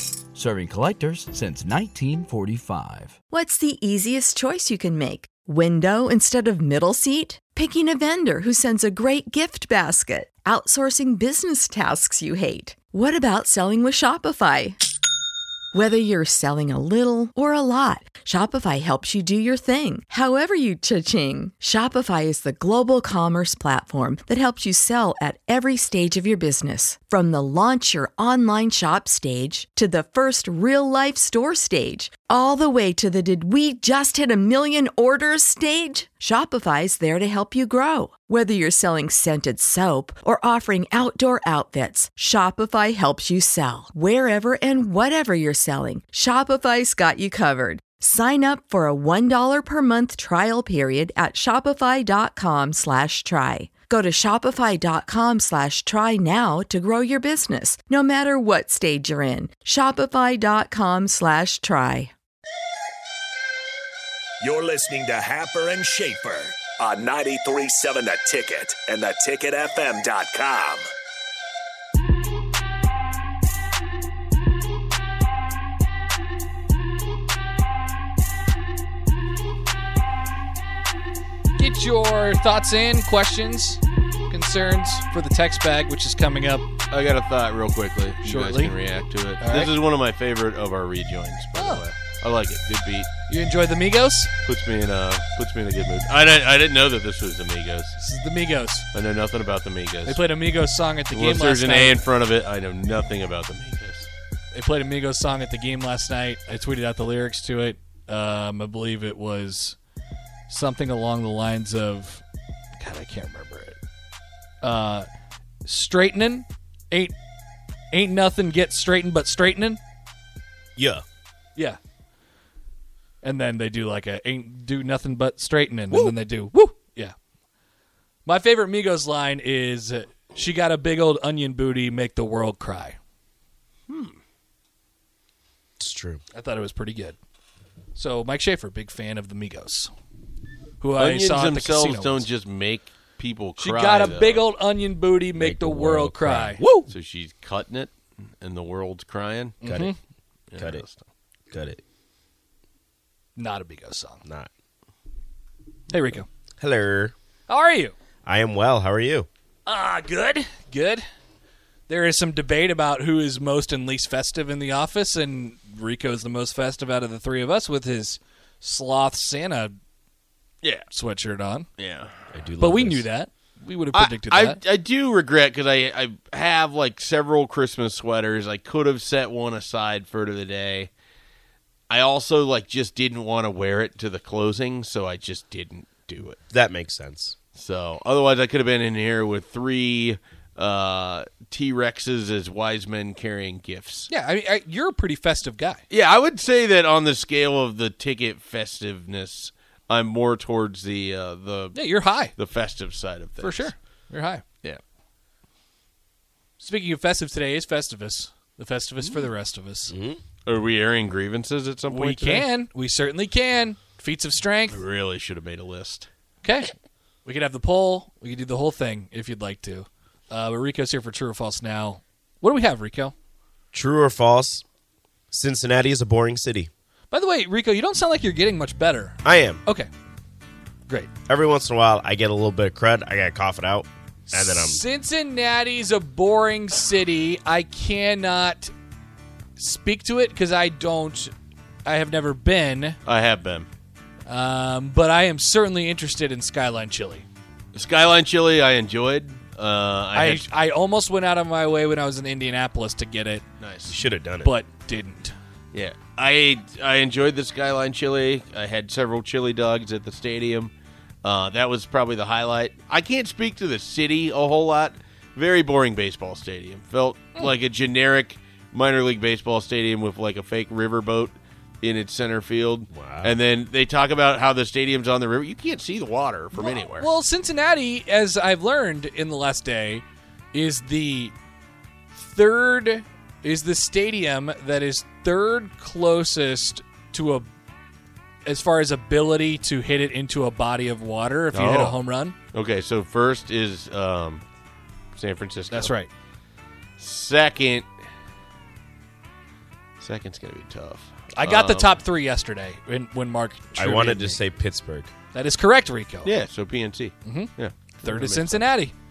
serving collectors since 1945. What's the easiest choice you can make? Window instead of middle seat? Picking a vendor who sends a great gift basket? Outsourcing business tasks you hate? What about selling with Shopify? Whether you're selling a little or a lot, Shopify helps you do your thing, however you cha-ching. Shopify is the global commerce platform that helps you sell at every stage of your business. From the launch your online shop stage to the first real life store stage, all the way to the did we just hit a million orders stage? Shopify's there to help you grow. Whether you're selling scented soap or offering outdoor outfits, Shopify helps you sell. Wherever and whatever you're selling, Shopify's got you covered. Sign up for a $1 per month trial period at shopify.com slash try. Go to shopify.com slash try now to grow your business, no matter what stage you're in. Shopify.com slash try. You're listening to Happer and Schaefer on 93.7 The Ticket and theticketfm.com. Get your thoughts in, questions, concerns for the text bag, which is coming up. I got a thought real quickly. You Shortly. guys can react to it. All right. Oh. This is one of my favorite of our rejoins, by the way. I like it. Good beat. You enjoyed the Migos? Puts me in a puts me in a good mood. I didn't I didn't know that this was Amigos. This is the Migos. I know nothing about the Migos. They played a Migos song at the game Unless there's last an night. A in front of it, I know nothing about the Migos. They played a Migos song at the game last night. I tweeted out the lyrics to it. Um, I believe it was something along the lines of, God, I can't remember it. Uh, straightening ain't ain't nothing get straightened but straightening. Yeah. Yeah. And then they do like a ain't do nothing but straightening, and then they do woo. Yeah. My favorite Migos line is, uh, "She got a big old onion booty, make the world cry." Hmm. It's true. I thought it was pretty good. So Mike Schaefer, big fan of the Migos, who Onions I saw at the themselves casino don't once. just make people She cry. got a though. big old onion booty, make, the, world, cry. Woo! So she's cutting it and the world's crying. Cut it. Cut it. Cut it. Not a Migos song. Not. Hey Rico, Hello. how are you? I am well. How are you? Ah, good, good. There is some debate about who is most and least festive in the office, and Rico is the most festive out of the three of us with his sloth Santa Yeah. sweatshirt on. Yeah. I do. Love But we this. knew that. We would have I- predicted I, that. I, do regret because I, I have like several Christmas sweaters. I could have set one aside for the day. I also like just didn't want to wear it to the closing, so I just didn't do it. That makes sense. So otherwise, I could have been in here with three uh, T Rexes as wise men carrying gifts. yeah, I mean, I, you're a pretty festive guy. Yeah, I would say that on the scale of the ticket festiveness, I'm more towards the uh, the Yeah, you're high. the festive side of things For sure. You're high. Yeah. Speaking of festive, today is Festivus. The Festivus for the rest of us. Are we airing grievances at some Mm. Mm-hmm. point? We today? can. We certainly can. Feats of strength. Really should have made a list. Okay. We could have the poll. We could do the whole thing if you'd like to. Uh, but Rico's here for true or false now. What do we have, Rico? True or false? Cincinnati is a boring city. By the way, Rico, you don't sound like you're getting much better. I am. Okay. Great. Every once in a while, I get a little bit of crud. I gotta cough it out, and then I'm. Cincinnati's a boring city. I cannot speak to it because I don't. I have never been, I have been. um, but I am certainly interested in Skyline Chili. Skyline Chili, I enjoyed. Uh, I, I, had- I almost went out of my way when I was in Indianapolis to get it, nice. Should have done it. but didn't. Yeah, I I enjoyed the Skyline Chili. I had several chili dogs at the stadium. Uh, that was probably the highlight. I can't speak to the city a whole lot. Very boring baseball Mm. stadium. Felt like a generic minor league baseball stadium with like a fake riverboat in its center field. Wow. And then they talk about how the stadium's on the river. You can't see the water from anywhere. Well, Cincinnati, as I've learned in the last day, is the third is the stadium that is third closest to a as far as ability to hit it into a body of water if you hit a Oh. home run. okay, so first is um, San Francisco. That's right. Second, second's gonna be tough. I got the Um, top three yesterday when, when Mark. I triviaed wanted me. to say Pittsburgh. that is correct, Rico. Yeah, so PNC. Mm-hmm. Yeah, third That is makes Cincinnati.